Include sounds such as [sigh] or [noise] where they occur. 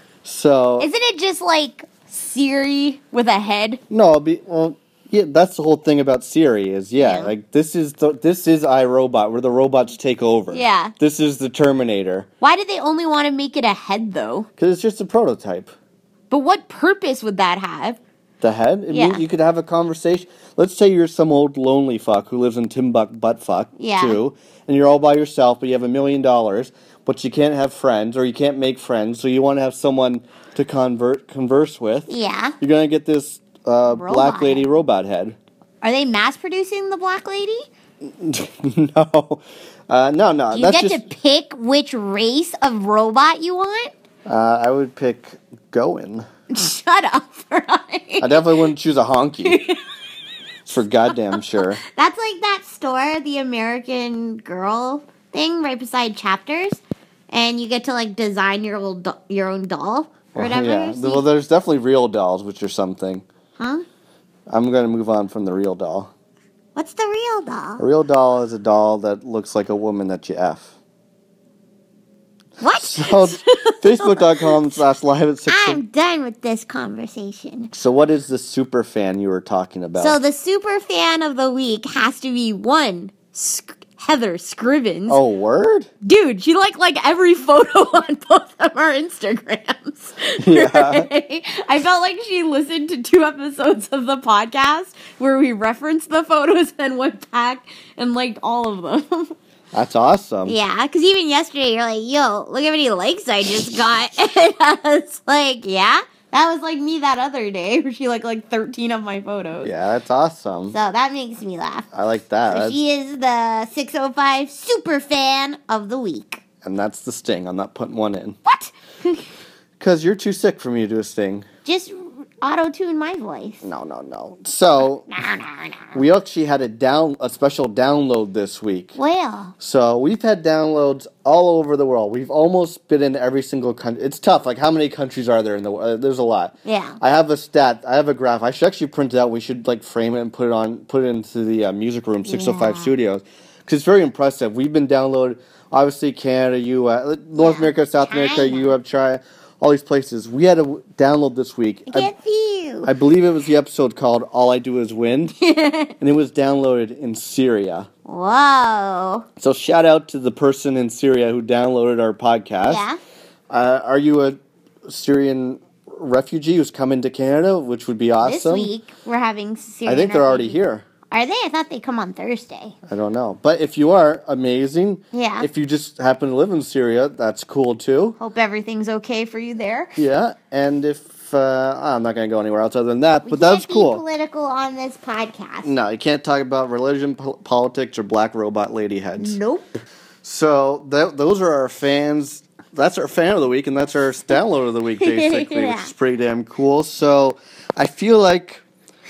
So Isn't it just like Siri with a head? no, it'll be, well, yeah. That's the whole thing about Siri is yeah. Yeah. Like this is the this is iRobot where the robots take over. Yeah. This is the Terminator Why did they only want to make it a head though? because it's just a prototype. But what purpose would that have? The head? It Yeah. means you could have a conversation. Let's say you're some old lonely fuck who lives in Timbuk Buttfuck, Yeah. too, and you're all by yourself, but you have a million dollars, but you can't have friends or you can't make friends, so you want to have someone to convert converse with. Yeah. You're gonna get this uh, black Robot lady head. robot head. [laughs] Are they mass producing the black lady? no, uh, no, no. Do you that's get just to pick which race of robot you want? [laughs] uh, I would pick Goin. Shut up, [laughs] right? I definitely wouldn't choose a [laughs] honky. For goddamn sure. That's like that store, the American Girl thing, right beside Chapters, and you get to like design your little do- your own doll or whatever. Oh, Yeah. So Well, you- there's definitely real dolls, which are something. huh? I'm going to move on from the real doll. What's the real A doll? real doll is a doll that looks like a woman that you F. What? [laughs] So, Facebook.com slash live at 6. I'm done with this conversation. So, what is the super fan you were talking about? So the super fan of the week has to be one Sc- Heather Scrivens. oh, word? Dude, she liked like every [laughs] photo on both of our Instagrams. [laughs] Yeah. I felt like she listened to two episodes of the podcast where we referenced the photos [laughs] and went back and liked all of them. [laughs] That's awesome. Yeah, because even yesterday you're like, yo, look how many likes I just got. [laughs] and I was like, yeah, that was like me that other day where she liked like 13 of my photos. Yeah, that's awesome. So that makes me laugh. I like that. So That's- she is the 605 super fan of the week. and that's the sting. I'm not putting one in. What? Because you're too sick for me to do a sting. Just auto tune my voice. No, no, no. So, we actually had a, down, a special download this week. Well, So we've had downloads all over the world. We've almost been in every single country. It's tough. Like how many countries are there in the world? There's a lot. Yeah. I have a stat. I have a graph. I should actually print it out. We should like frame it and put it on. Put it into the uh, music room 605 studios because it's very impressive. We've been downloaded. Obviously, Canada, U.S., North America, South America, China. Europe, China, all these plaplaces. We had a w- download this week. I- get you. I believe it was the episode called "All I Do Is [laughs] Win," and it was downloaded in Syria. Whoa. So shout out to the person in Syria who downloaded our podcast. Yeah. Uh, are you a Syrian refugee who's coming to Canada, which would be This awesome? week we're having Syrian I think they're already refugees. here. Are they? I thought they come on Thursday. I don't know. But if you are, amazing. Yeah. Oh. If you just happen to live in Syria, that's cool too. Hope everything's okay for you there. Yeah. And if, uh, I'm not going to go anywhere else other than that, We but that's can't be cool. Political on this podcast. no, you can't talk about religion, po- politics, or black robot lady heads. Nope. So tho- those are our fans. That's our fan of the week, and that's our download of the week, basically, [laughs] Yeah. which is pretty damn cool. So I feel like